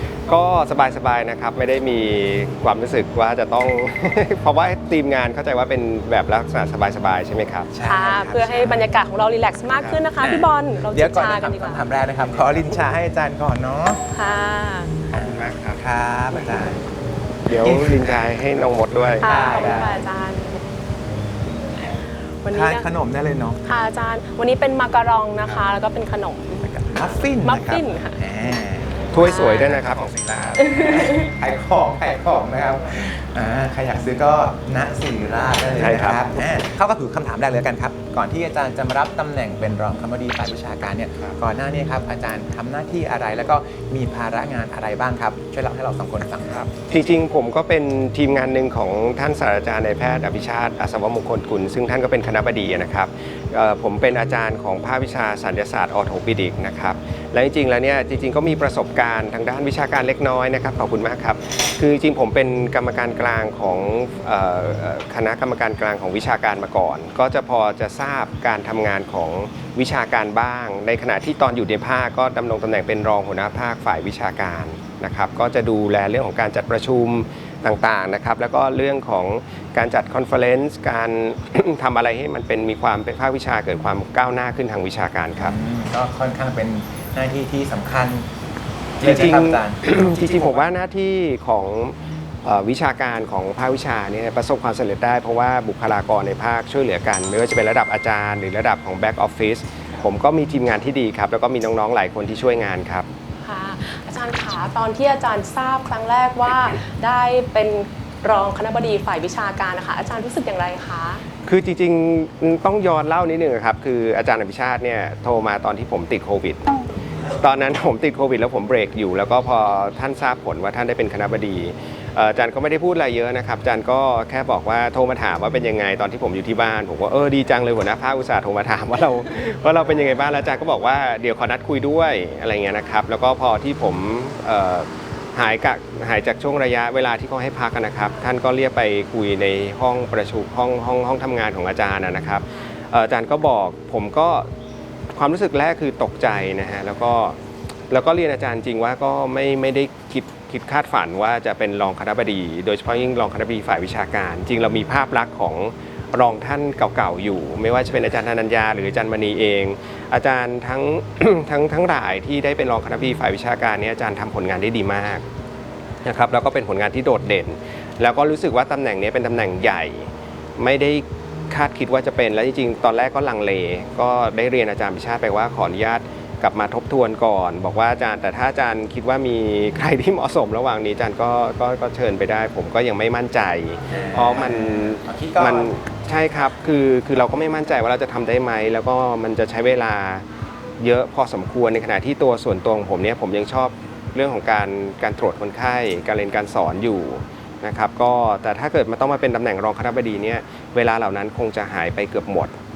ก็สบายๆนะครับ ไม่ได้มีความรู้สึกว่าจะต้อง เพราะว่าทีมงานเข้าใจว่าเป็นแบบลักษณะสบายๆใช่ไหมครับ ค่ะ เพื่อให้บรรยากาศของเรารีแลกซ์มากขึ้นนะคะ พี่บอล เราเดี๋จิยวบก่อนชาจะกันดีกว่าทำคำถามแรกนะครับ ขอลินชาให้อาจารย์ก่อนเนาะค่ะ ขอบคุณมากครับครับอาจารย์ เดี๋ยวลินชายให้น้องมดด้วย ค่ะได้ขอบคุณค่ะอาจารย์ วันนี้ทานนะขนมได้เลยเนาะค่ะอาจารย์ วันนี้เป็นมาการองนะคะ แล้วก็เป็นขนม มัฟฟินมัฟฟินนะครับค่ะแหม ถ้วยสวยด้วยนะครับของสิงห์ขายของขายของนะครับอ่าใครอยากซื้อก็ณสิริราชได้เลยใช่นะคครัรับบแหมเข้าก็ถือคำถามแรกเลยกันครับ ก่อนที่อาจารย์จะมารับตำแหน่งเป็นรองคณบดีฝ่ายวิชาการเนี่ยก่อนหน้านี้ครับอาจารย์ทำหน้าที่อะไรแล้วก็มีภาระงานอะไรบ้างครับ ช่วยเล่าให้เราสองคนฟังครับจริงๆผมก็เป็นทีมงานหนึ่งของท่านศาสตราจารย์นายแพทย์อภิชาติอัศวมงคลกุลซึ่งท่านก็เป็นคณะบดีนะครับเอ่อ ผมเป็นอาจารย์ของภาควิชาสัญญศาสตร์ออโทปิดิกนะครับและจริงๆแล้วเนี่ยจริง ๆก็มีประสบการณ์ทางด้านวิชาการเล็กน้อยนะครับขอบคุณมากครับ คือจริงๆผมเป็นกรรมการกลางของคณะกรรมการกลางของวิชาการมาก่อน ก็จะพอจะทราบการทำงานของวิชาการบ้าง ในขณะที่ตอนอยู่ในภาคก็ดำรงตำแหน่งเป็นรองหัวหน้าภาคฝ่ายวิชาการนะครับก็จะดูแลเรื่องของการจัดประชุม ต่างๆนะครับแล้วก็เรื่องของการจัดคอนเฟอเรนซ์การ ทำอะไรให้มันเป็นมีความเป็นภาควิชาเกิดความก้าวหน้าขึ้นทางวิชาการครับ อืมก็ค่อนข้างเป็นหน้าที่ที่สำคัญจริงเลยนะคบอาจารย์ๆจริงๆผมว่าหน้าที่ของเอ่อวิชาการของภาควิชาเนี่ยประสบความสำเร็จได้เพราะว่าบุคลากรในภาคช่วยเหลือกัน ไม่ว่าจะเป็นระดับอาจารย์ หรือระดับของแบ็กออฟฟิศผมก็มีทีมงานที่ดีครับ แล้วก็มีน้องๆหลายคนที่ช่วยงานครับ ค่ะ อาจารย์ขา ตอนที่อาจารย์ทราบครั้งแรกว่าได้เป็นรองคณบดีฝ่ายวิชาการนะคะ อาจารย์รู้สึกอย่างไรคะ คือจริงๆต้องย้อนเล่านิดนึงครับคืออาจารย์อภิชาติเนี่ยโทรมาตอนที่ผมติดโควิด ตอนนั้นผมติดโควิดแล้วผมเบรกอยู่ แล้วก็พอท่านทราบผลว่าท่านได้เป็นคณะบดีเอาจารย์ก็ไม่ได้พูดอะไรเยอะนะครับอาจารย์ก็แค่บอกว่าโทรมาถามว่าเป็นยังไงตอนที่ผมอยู่ที่บ้านผมก็เออดีจังเลยหัวหน้าภาคอุตสาห์โทรมาถามว่าเราว่าเราเป็นยังไงบ้างแล้วอาจารย์ก็บอกว่าเดี๋ยวขอนัดคุยด้วยอะไรเงี้ยนะครับ แล้วก็พอที่ผมหายกะหายจากช่วงระยะเวลาที่เขาให้พักนะครับ ท่านก็เรียกไปคุยในห้องประชุมห้องห้องห้องทำงานของอาจารย์นะครับอาจารย์ก็บอกผมก็ความรู้สึกแรกคือตกใจนะฮะแล้วก็ แล้วก็เรียนอาจารย์จริงว่าก็ไม่ไม่ได้คิดคิดคาดฝันว่าจะเป็นรองคณะบดี โดยเฉพาะยิ่งรองคณะบดีฝ่ายวิชาการ จริงเรามีภาพลักษณ์ของรองท่านเก่าๆอยู่ ไม่ว่าจะเป็นอาจารย์ธนัญญาหรืออาจารย์มณีเอง อาจารย์ทั้งทั้งทั้งหลายที่ได้เป็นรองคณะบดีฝ่ายวิชาการนี้อาจารย์ทำผลงานได้ดีมากนะครับแล้วก็เป็นผลงานที่โดดเด่น แล้วก็รู้สึกว่าตำแหน่งนี้เป็นตำแหน่งใหญ่ ไม่ได้คาดคิดว่าจะเป็นและจริงๆตอนแรกก็ลังเล ก็ได้เรียนอาจารย์พิชาติไปว่าขออนุญาต กลับมาทบทวนก่อน บอกว่าอาจารย์ แต่ถ้าอาจารย์คิดว่ามีใครที่เหมาะสมระหว่างนี้อาจารย์ก็ก็ก็เชิญไปได้ ผมก็ยังไม่มั่นใจ เพราะมันขอคิดก่อน มันใช่ครับคือคือเราก็ไม่มั่นใจว่าเราจะทำได้ไหม แล้วก็มันจะใช้เวลาเยอะพอสมควรในขณะที่ตัวส่วนตัวของผมเนี่ยผมยังชอบเรื่องของการการตรวจคนไข้ การเรียนการสอนอยู่นะครับก็แต่ถ้าเกิดมันต้องมาเป็นตำแหน่งรองคณบดีเนี่ยเวลาเหล่านั้นคงจะหายไปเกือบหมด